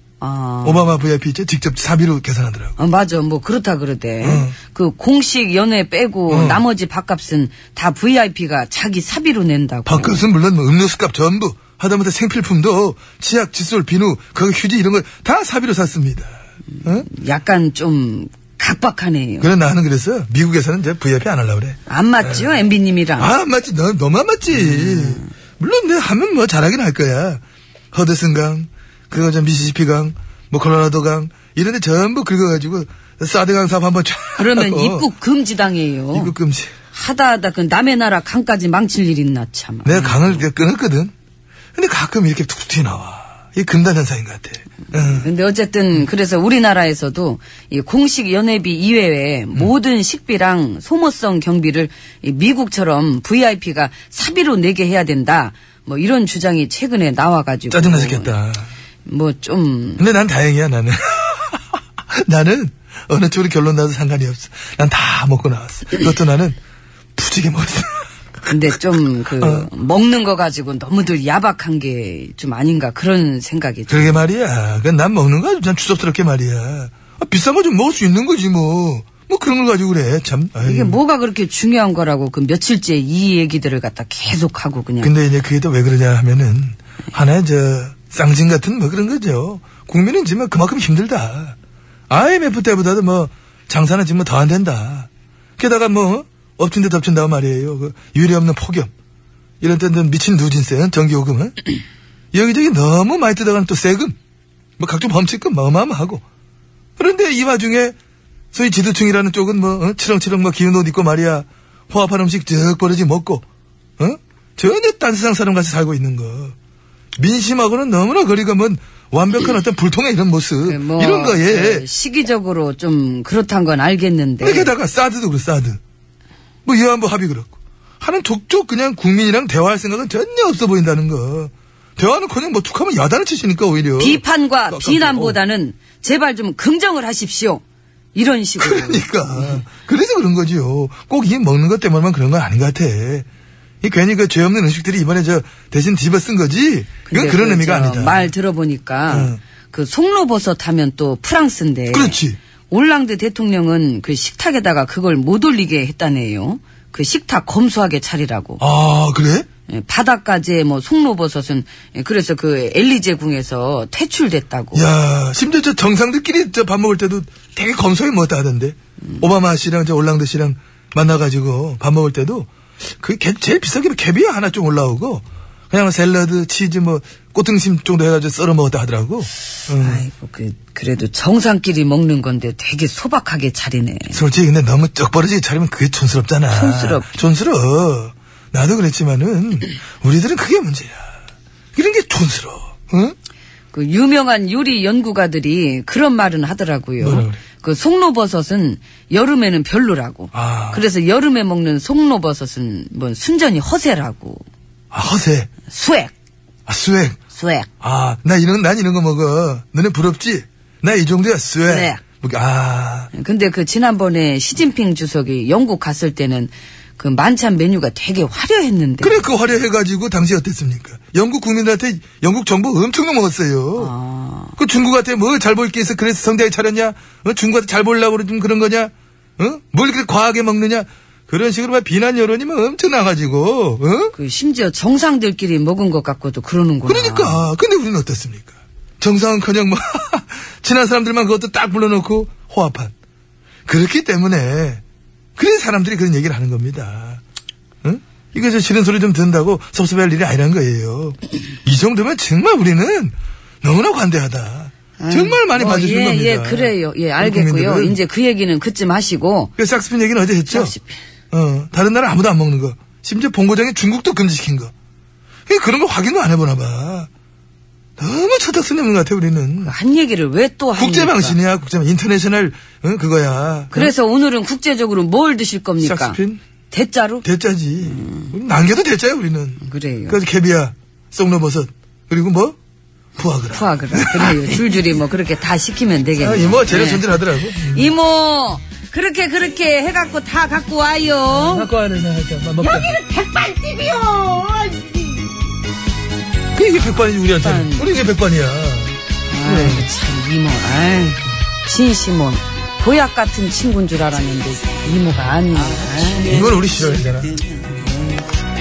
아. 오바마 VIP 있죠? 직접 사비로 계산하더라고. 어, 맞아. 뭐, 그렇다 그러대. 응. 그, 공식 연회 빼고, 응. 나머지 밥값은 다 VIP가 자기 사비로 낸다고. 밥값은 물론 뭐 음료수 값 전부, 하다못해 생필품도 치약, 칫솔, 비누, 그 휴지 이런 걸 다 사비로 샀습니다. 응? 약간 좀, 각박하네요. 그래 나는 그래서 미국에서는 이제 VIP 안 하려고 그래. 안 맞죠? MB님이랑. 아, 안 맞지. 너, 너만 맞지. 물론 내가 하면 뭐 잘하긴 할 거야. 허드슨강, 그리고 저 미시시피강, 뭐 콜로라도강, 이런 데 전부 긁어가지고 사드강 사업 한번 쫙. 그러면 하고. 입국 금지당해요. 어. 입국 금지. 하다 하다 그 남의 나라 강까지 망칠 일 있나 참. 내가 강을 그냥 끊었거든. 근데 가끔 이렇게 툭툭 튀어나와. 이게 금단현상인 것 같아. 응. 근데 어쨌든 그래서 우리나라에서도 이 공식 연회비 이외에 모든 식비랑 소모성 경비를 이 미국처럼 VIP가 사비로 내게 해야 된다. 뭐 이런 주장이 최근에 나와가지고 짜증나 죽겠다. 뭐 좀 근데 난 다행이야, 나는. 나는 어느 쪽으로 결론 나도 상관이 없어. 난 다 먹고 나왔어. 그것도 나는 부지게 먹었어. 근데 좀 그 어. 먹는 거 가지고 너무들 야박한 게 좀 아닌가 그런 생각이 좀 그러게 말이야. 그난 건 먹는 거 아주 참 추석스럽게 말이야. 아, 비싼 거 좀 먹을 수 있는 거지 뭐. 뭐 그런 걸 가지고 그래. 참. 아유. 이게 뭐가 그렇게 중요한 거라고 그 며칠째 이 얘기들을 갖다 계속 하고 그냥 근데 이제 그게 또 왜 그러냐 하면은 하나의 저 쌍진 같은 뭐 그런 거죠. 국민은 지금 그만큼 힘들다. IMF 때보다도 뭐 장사는 지금 더 안 된다. 게다가 뭐 엎친 데 덮친다 고 말이에요. 그 유례 없는 폭염. 이런 때는 미친 누진세, 전기요금은. 여기저기 너무 많이 뜯어가는 또 세금. 뭐 각종 범칙금 뭐 어마어마하고. 그런데 이 와중에 소위 지도층이라는 쪽은 뭐 어? 치렁치렁 뭐 기운 옷 입고 말이야 호합한 음식 쭉 버리지 먹고 어? 전혀 딴 세상 사람 같이 살고 있는 거 민심하고는 너무나 거리가 먼 완벽한 어떤 불통의 이런 모습 네, 네. 뭐 이런 거에 그러니까 그 시기적으로 좀 그렇단 건 알겠는데 근데 게다가 사드도 그래 사드 뭐 이완부 합의 그렇고 하는 족족 그냥 국민이랑 대화할 생각은 전혀 없어 보인다는 거 대화는 그냥 뭐 툭하면 야단을 치시니까 오히려 비판과 어? 깜깜- 비난보다는 제발 좀 긍정을 하십시오. 이런 식으로. 그러니까. 그래서 그런 거지요. 꼭 이 먹는 것 때문만 그런 건 아닌 것 같아. 이 괜히 그 죄 없는 음식들이 이번에 저 대신 뒤집어 쓴 거지. 근데 이건 그런 그 의미가 저 아니다. 말 들어보니까 응. 그 송로버섯 하면 또 프랑스인데. 그렇지. 올랑드 대통령은 그 식탁에다가 그걸 못 올리게 했다네요. 그 식탁 검소하게 차리라고. 아 그래? 예, 바닷가지에 뭐 송로버섯은 예, 그래서 그 엘리제 궁에서 퇴출됐다고. 야 심지어 저 정상들끼리 저 밥 먹을 때도 되게 검소하게 먹었다 하던데. 오바마 씨랑 저 올랑드 씨랑 만나가지고 밥 먹을 때도 그 개- 제일 비싸게 개비야 하나 좀 올라오고 그냥 샐러드, 치즈 뭐 꽃등심 정도 해가지고 썰어 먹었다 하더라고. 응. 아이고 그 그래도 정상끼리 먹는 건데 되게 소박하게 차리네. 솔직히 근데 너무 쩍버리지 차리면 그게 촌스럽잖아. 촌스럽. 촌스러. 나도 그랬지만은 우리들은 그게 문제야. 이런 게 촌스러. 응? 그 유명한 요리 연구가들이 그런 말은 하더라고요. 뭐라 그래? 그 송로버섯은 여름에는 별로라고. 아. 그래서 여름에 먹는 송로버섯은 뭐 순전히 허세라고. 아, 허세. 수액, 아, 스웩. 수액. 아, 나 이런 난 이런 거 먹어. 너네 부럽지? 나 이 정도야 스웩. 네. 뭐, 아, 근데 그 지난번에 시진핑 주석이 영국 갔을 때는 그 만찬 메뉴가 되게 화려했는데. 그래 그 화려해가지고 당시 어땠습니까? 영국 국민들한테 영국 정부 엄청 넘어갔어요. 아. 그 중국한테 뭘 잘 볼 게 있어 그래서 성대에 차렸냐? 어? 중국한테 잘 보려고 뭐 그러- 좀 그런 거냐? 어? 뭘 그렇게 과하게 먹느냐? 그런 식으로 막 비난 여론이 막 엄청 나가지고, 어? 그 심지어 정상들끼리 먹은 것 같고도 그러는구나. 그러니까. 근데 우리는 어떻습니까? 정상은 커녕 뭐, 친한 사람들만 그것도 딱 불러놓고 호합한. 그렇기 때문에, 그래서 사람들이 그런 얘기를 하는 겁니다. 응? 이거 저 싫은 소리 좀 듣는다고 섭섭해할 일이 아니란 거예요. 이 정도면 정말 우리는 너무나 관대하다. 정말 많이 뭐, 봐주신 예, 겁니다. 예, 그래요. 예, 알겠고요. 국민들은. 이제 그 얘기는 그쯤 하시고. 그 삭스핀 얘기는 어제 했죠? 삭스핀. 어, 다른 나라 아무도 안 먹는 거. 심지어 본고장에 중국도 금지시킨 거. 이 그런 거 확인도 안 해보나 봐. 너무 철딱선 없는 것 같아, 우리는. 한 얘기를 왜 또 하니까 국제망신이야, 국제망. 인터내셔널, 응, 그거야. 그러니까. 그래서 오늘은 국제적으로 뭘 드실 겁니까? 샥스핀? 대짜로? 대짜지. 남겨도 대짜야, 우리는. 그래요. 그래서 캐비아, 쏙로버섯, 그리고 뭐? 부하그라. 푸아그라. 그래요. 줄줄이 뭐 그렇게 다 시키면 되겠네요. 아, 이모 재료 네. 손질하더라고. 이모 그렇게 그렇게 해갖고 다 갖고 와요. 갖고 와야 되냐, 하여튼. 먹자. 백반집이요. 그 이게 백반이지, 우리한테는. 백반. 우리 이게 백반이야. 아이고 참 이모. 아이 진심은 보약 같은 친구인 줄 알았는데 이모가 아니야. 아이. 이건 우리 싫어야 되잖아. 예.